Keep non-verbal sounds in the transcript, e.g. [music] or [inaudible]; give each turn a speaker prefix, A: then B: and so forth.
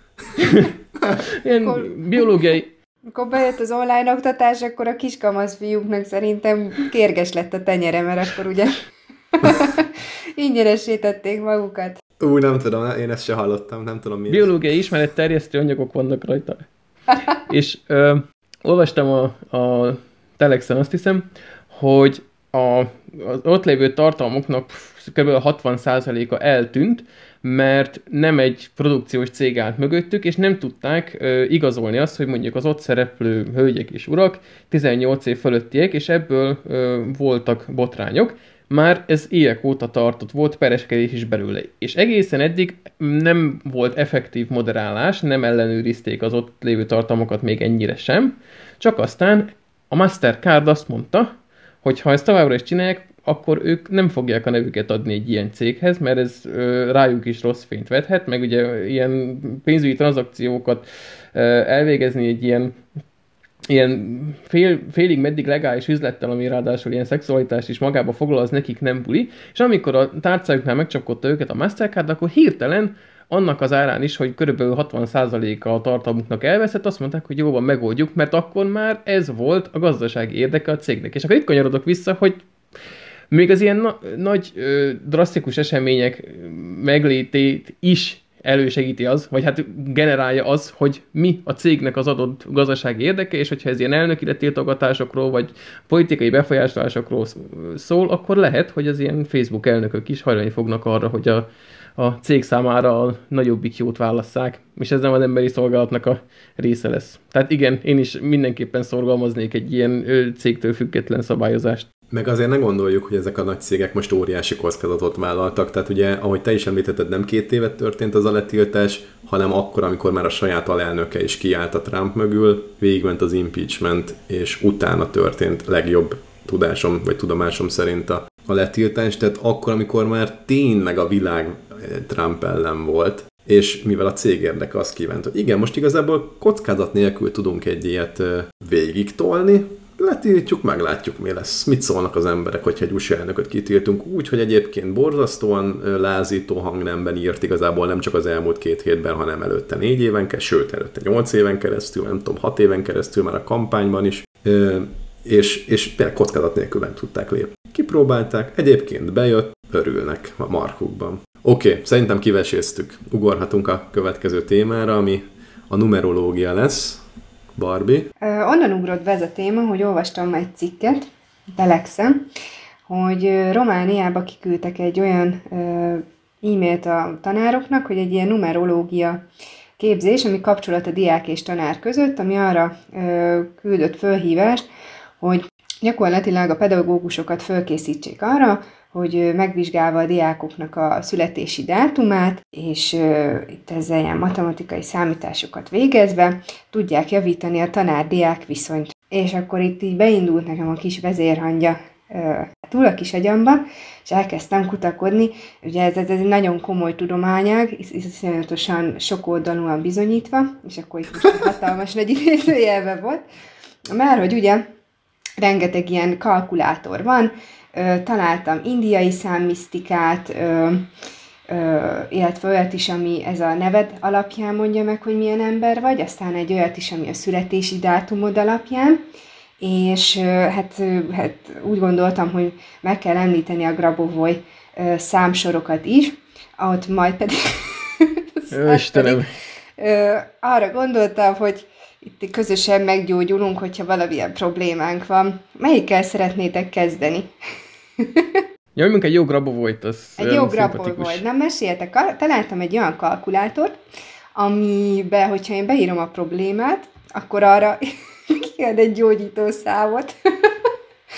A: [laughs]
B: Ilyen akkor, biológiai...
C: Akkor bejött az online oktatás, akkor a kiskamasz fiúknak szerintem kérges lett a tenyere, mert akkor ugye [laughs] ingyenesítették magukat.
A: Ú, nem tudom, én ezt se hallottam, nem tudom mi
B: Biológiai ismeret terjesztő anyagok vannak rajta. [laughs] És ö, olvastam a, a Telexen azt hiszem, hogy a, az ott lévő tartalmoknak kb. a 60%-a eltűnt, mert nem egy produkciós cég állt mögöttük, és nem tudták ö, igazolni azt, hogy mondjuk az ott szereplő hölgyek és urak 18 év fölöttiek, és ebből ö, voltak botrányok. Már ez évek óta tartott, volt pereskedés is belőle. És egészen eddig nem volt effektív moderálás, nem ellenőrizték az ott lévő tartalmakat még ennyire sem, csak aztán a Mastercard azt mondta, hogy ha ezt továbbra is csinálják, akkor ők nem fogják a nevüket adni egy ilyen céghez, mert ez ö, rájuk is rossz fényt vethet, meg ugye ilyen pénzügyi tranzakciókat ö, elvégezni egy ilyen ilyen fél, félig meddig legális üzlettel, ami ráadásul ilyen szexualitás is magába foglal, az nekik nem buli, és amikor a tárcájuknál megcsapkodta őket a Mastercard, akkor hirtelen annak az árán is, hogy körülbelül 60%-a a tartalmuknak elveszett, azt mondták, hogy jóban megoldjuk, mert akkor már ez volt a gazdasági érdeke a cégnek. És akkor itt kanyarodok vissza, hogy még az ilyen na- nagy, ö, drasztikus események meglétét is elősegíti az, vagy hát generálja az, hogy mi a cégnek az adott gazdasági érdeke, és hogyha ez ilyen elnöki letiltogatásokról, vagy politikai befolyásolásokról szól, akkor lehet, hogy az ilyen Facebook elnökök is hajlani fognak arra, hogy a, a cég számára a nagyobbik jót válasszák, és ez nem az emberi szolgálatnak a része lesz. Tehát igen, én is mindenképpen szorgalmaznék egy ilyen cégtől független szabályozást.
A: Meg azért ne gondoljuk, hogy ezek a nagy cégek most óriási kockázatot vállaltak. Tehát ugye, ahogy te is említetted, nem két évet történt az a letiltás, hanem akkor, amikor már a saját alelnöke is kiállt a Trump mögül, végigment az impeachment, és utána történt legjobb tudásom, vagy tudomásom szerint a, a letiltás. Tehát akkor, amikor már tényleg a világ Trump ellen volt, és mivel a cég érdeke azt kívánt, hogy igen, most igazából kockázat nélkül tudunk egy ilyet végig tolni, letiltjuk, meglátjuk, mi lesz. Mit szólnak az emberek, hogyha egy USA elnököt kitiltunk úgy, hogy egyébként borzasztóan lázító hangnemben írt igazából nem csak az elmúlt két hétben, hanem előtte négy éven keresztül, sőt, előtte nyolc éven keresztül, nem tudom, hat éven keresztül már a kampányban is, és, és kockázat nélkül nem tudták lépni. Kipróbálták, egyébként bejött, örülnek a markukban. Oké, okay, szerintem kiveséztük. Ugorhatunk a következő témára, ami a numerológia lesz. Barbie?
C: onnan ugrott be ez a téma, hogy olvastam egy cikket, Telexen, hogy Romániába kiküldtek egy olyan e-mailt a tanároknak, hogy egy ilyen numerológia képzés, ami kapcsolat a diák és tanár között, ami arra küldött fölhívást, hogy gyakorlatilag a pedagógusokat fölkészítsék arra, hogy megvizsgálva a diákoknak a születési dátumát, és itt ezzel ilyen matematikai számításokat végezve tudják javítani a tanár-diák viszonyt. És akkor itt így beindult nekem a kis vezérhangja uh, túl a kis agyamba, és elkezdtem kutakodni. Ugye ez, ez egy nagyon komoly tudományág, iszonyatosan sokoldalúan bizonyítva, és akkor itt most hatalmas nagy idézőjelve volt, mert hogy ugye rengeteg ilyen kalkulátor van, találtam indiai számmisztikát, illetve olyat is, ami ez a neved alapján mondja meg, hogy milyen ember vagy, aztán egy olyat is, ami a születési dátumod alapján, és hát, hát úgy gondoltam, hogy meg kell említeni a Grabovoi számsorokat is, ott majd pedig...
B: Istenem! [laughs]
C: arra gondoltam, hogy itt közösen meggyógyulunk, hogyha valamilyen problémánk van. Melyikkel szeretnétek kezdeni? [laughs]
B: ja, mondjuk egy jó volt, az
C: Egy jó volt. Na, meséltek, találtam egy olyan kalkulátort, amiben, hogyha én beírom a problémát, akkor arra [laughs] kiad egy gyógyító számot.